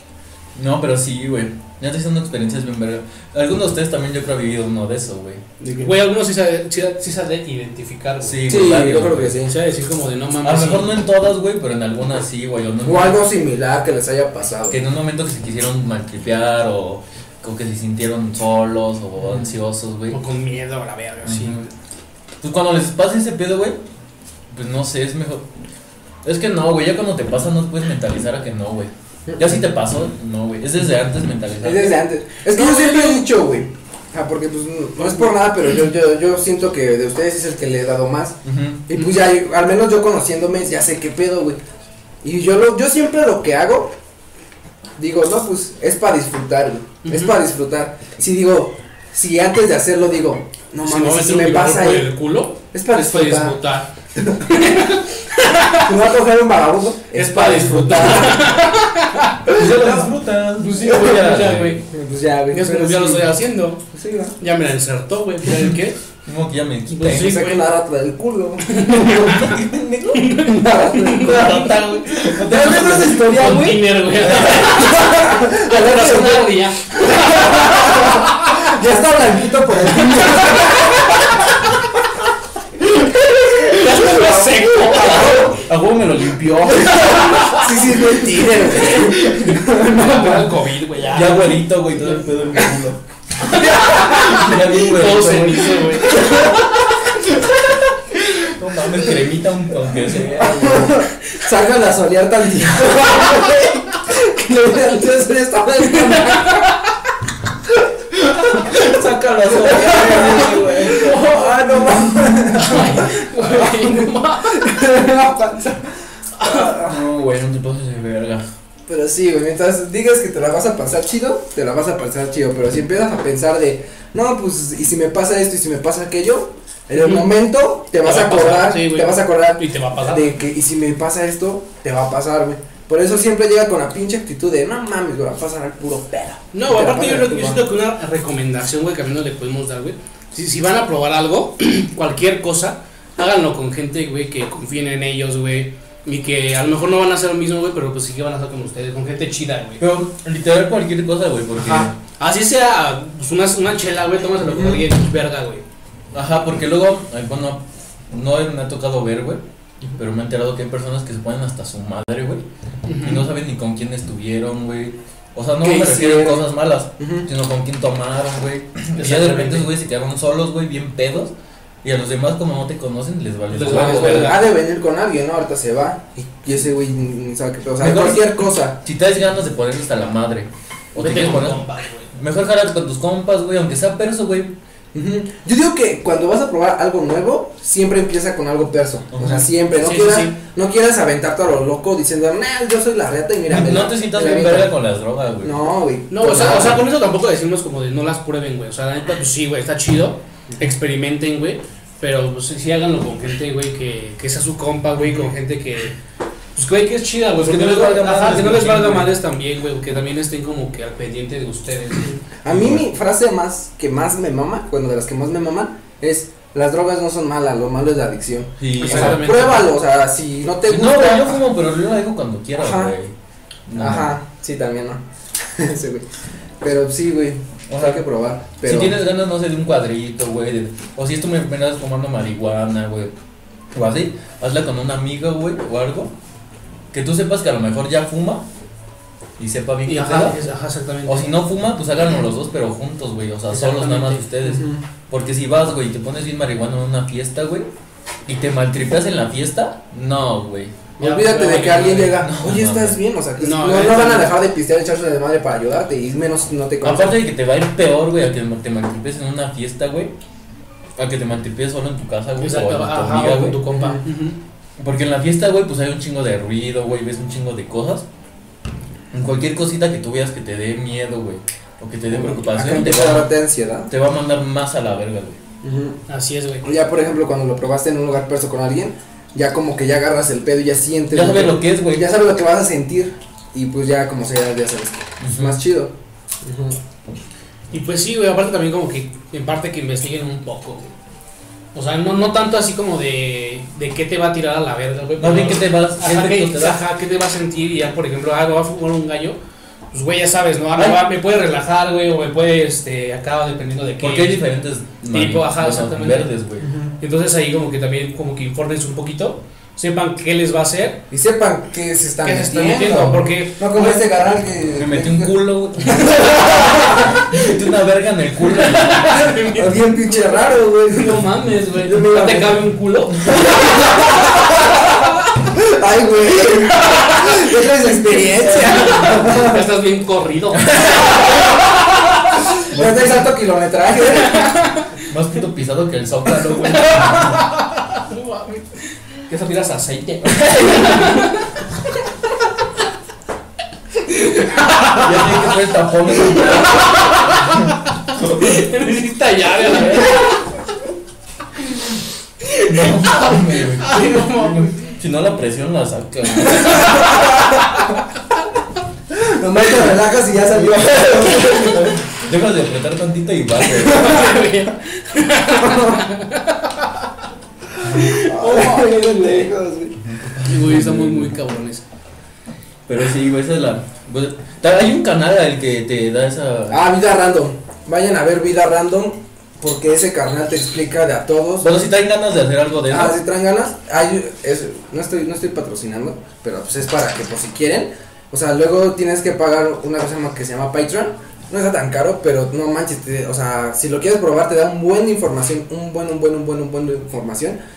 No, pero sí, güey. Ya estoy haciendo experiencias bien verga. Algunos de ustedes también yo creo que han vivido uno de esos, güey. Güey, algunos sí sabe, sí, sí sabe identificar, güey. Sí, Sí, varios, yo creo güey. que sí. O sea, decir como de no mames. A lo sí. mejor no en todas, güey, pero en algunas sí, güey. o no en O algo similar que les haya pasado. Que en un momento que se quisieron maltripear o como que se sintieron solos o ansiosos, güey. O con miedo a la verga, sí. Ujú. Pues cuando les pasa ese pedo, güey, pues no sé, es mejor. Es que no, güey, ya cuando te pasa no puedes mentalizar a que no, güey. Ya si te pasó, no, güey. Es desde antes mentalizar. Es desde antes. Es que yo siempre he dicho, güey. Ah, porque pues no no es por nada, pero yo, yo, yo siento que de ustedes es el que le he dado más. Ujú. Y pues ya, al menos yo conociéndome, ya sé qué pedo, güey. Y yo, lo, yo siempre lo que hago, digo, no, pues es para disfrutar, güey. Es Ujú. para disfrutar. Si digo, si antes de hacerlo digo, no Si no mames, meter si, un me vibrador pasa por ahí, el culo, es para es para disfrutar. disfrutar. Si me va a coger un vagabundo, Es para disfrutar. Pues ya lo disfrutas. Pues sí, güey, ya, ya, güey. Pues ya, güey. Ya es pero como ya lo sí. estoy haciendo. Sí, güey. Ya me la insertó, güey. ¿Ya el qué? Como que ya me quita. Pues Me sí, saca güey. la rata del culo. No rata, güey. No te- Pero no es historia, Con güey. Tinder, güey. La Con rata razón, del culo. güey, ya. Ya está blanquito por el culo. Ya estuve seco. A huevo me lo limpió. Sí, sí, es mentira, güey. Me el COVID, güey. Ya. Ya güerito, güey, todo el pedo en mi culo. Ya bien Todo güerito, güey. cenizo, güey. No mames, cremita un- aunque sea. güey. Sácala a solear tantito. Que le voy a hacer esta vez. Sácalo a solear, güey. Ah, no mames. Güey, no mames. La panza. No, güey, no te pases de verga. Pero sí, güey, mientras digas que te la vas a pasar chido, te la vas a pasar chido. Pero si empiezas a pensar de, no, pues, y si me pasa esto y si me pasa aquello, en el Ujú. momento te vas va a a pasar, acordar, sí, güey. te vas a acordar Y te va a pasar. de que, y si me pasa esto, te va a pasar, güey. Por eso siempre llega con la pinche actitud de no mames, güey, la pasan al puro pedo. No, Y te la aparte yo, pasan creo al que- yo puro- siento que una recomendación, güey, que a menos le podemos dar, güey. Si, si van a probar algo, cualquier cosa, háganlo con gente, güey, que confíen en ellos, güey. Y que a lo mejor no van a hacer lo mismo, güey, pero pues sí que van a hacer con ustedes, con gente chida, güey. Pero literal cualquier cosa, güey, porque. Ajá. Ajá. Así sea, pues una, una chela, güey, tómaselo con Ujú. alguien, pues, verga, güey. porque luego, ay, bueno, no me ha tocado ver, güey. Pero me he enterado que hay personas que se ponen hasta su madre, güey. Y no saben ni con quién estuvieron, güey. O sea, no ¿Qué me refiero a hicieron? cosas malas, Ujú. sino con quién tomaron, güey. Y ya de repente, güey, se quedaron solos, güey, bien pedos. Y a los demás, como no te conocen, les vale. Les huevo, vale, güey. verga. Ha de venir con alguien, ¿no? Ahorita se va. Y ese güey ni ni sabe qué pedo. O sea, Mejor- cualquier cosa. Si te das ganas de ponerle hasta la madre. O te Vete quieres con poner. compas, güey. Mejor jalarte con tus compas, güey, aunque sea perso, güey. Ujú. Yo digo que cuando vas a probar algo nuevo, siempre empieza con algo perso. O sea, Ujú. siempre. No, Sí, sí, quieras, sí. no quieras aventarte a lo loco diciendo, nah, yo soy la reta y mira. me la- No te sientas me la bien aviento". verga con las drogas, güey. No, güey. No, con o sea, nada. o sea, con eso tampoco decimos como de no las prueben, güey. O sea, la neta, pues sí, güey, está chido. Experimenten, güey. Pero pues sí, sí háganlo con gente, güey, que, que sea su compa, güey, con gente que. Pues güey, que es chida, güey. Que Porque no no les les valga valga, ajá, madres, que no les güey, valga güey. madres también, güey. Que también estén como que al pendiente de ustedes, güey. A mí mi frase más que más me mama, bueno, de las que más me maman, es las drogas no son malas, lo malo es la adicción. Sí, O sea, Exactamente. pruébalo, o sea, si no te No, gusta. güey, yo fumo, pero yo lo dejo cuando quiera, Ajá. güey. No, Ajá, sí también no. Ese güey. Pero sí, güey. O hay sea, que probar. Pero Si tienes ganas, no sé, de un cuadrito, güey. de- O si es tu primera vez fumando marihuana, güey. O así, hazla con una amiga, güey, o algo. Que tú sepas que a lo mejor ya fuma y sepa bien Y qué ajá, pedo. es- ajá, exactamente. O si no fuma, pues háganlo los dos, pero juntos, güey. O sea, solos nada más ustedes. Ujú. Porque si vas, güey, y te pones bien marihuana en una fiesta, güey, y te maltripeas en la fiesta, no, güey. Ya, Olvídate no, de güey, que alguien no, llega, no, oye, no, estás no. bien, o sea, que No, no, no eh, van a no. dejar de pistear y echarse de madre para ayudarte y menos no te conocen. Aparte de que te va a ir peor, güey, a que te maltripees en una fiesta, güey. A que te maltripees solo en tu casa, güey, o en Exacto, tu ajá, amiga, o con güey. tu compa. Ujú. Ujú. Porque en la fiesta, güey, pues hay un chingo de ruido, güey, ves un chingo de cosas. En cualquier cosita que tú veas que te dé miedo, güey, o que te dé Acá preocupación, te empieza a va, darte ansiedad. te va a mandar más a la verga, güey. Ujú. Así es, güey. Ya, por ejemplo, cuando lo probaste en un lugar perso con alguien, ya como que ya agarras el pedo y ya sientes. Ya sabes lo que es, güey. Ya sabes lo que vas a sentir. Y pues ya, como sea, ya sabes. Es Ujú. más chido. Y pues sí, güey, aparte también como que en parte que investiguen un poco, güey. O sea, no, no tanto así como de, de qué te va a tirar a la verga, güey. Más bien pero- que te vas, Ajá, siempre ¿qué, que te das. ajá, ¿qué te va a sentir? Y ya, por ejemplo, ah, va a fumar un gallo. Pues, güey, ya sabes, ¿no? Ah, me, Ay. va- me puede relajar, güey, o me puede, este, acaba dependiendo de qué. Porque hay diferentes mari- ajá, bueno, exactamente. verdes, güey. Entonces ahí como que también, como que infórmense un poquito, sepan qué les va a hacer, Y sepan que se están qué se metiendo. están metiendo, porque... No como ese garral que. Me metí un culo, güey. Me metí una verga en el culo. Bien pinche raro, güey. No mames, güey, Yo me iba ¿no a te meter. cabe un culo? Ay, güey. Esa es experiencia. Ya estás bien corrido. No es de alto kilometraje. Más puto pisado que el zócalo, güey. ¿Qué eso tiras aceite? Ya tiene que ser tapón. güey. Necesitas llave, a la verga. No mames, güey. Ah, Ay, no mames. Si no la presión la saca. güey. Nomás te relajas y ya salió. Dejas de apretar tantito y vas, güey. Ay, qué lejos, güey. Y, Güey, estamos muy cabrones. Pero sí, güey, esa es la. güey, ta- Hay un canal al que te da esa. Ah, vida random. Vayan a ver vida random porque ese carnal te explica de a todos. Bueno, si te dan ganas de hacer algo de eso. Ah, si traen ganas, hay- es- no, estoy, no estoy patrocinando, pero pues es para que por si quieren. O sea, luego tienes que pagar una cosa más que se llama Patreon. No está tan caro, pero no manches, te- o sea, si lo quieres probar te da un buen de información, un buen, un buen, un buen, un buen de información.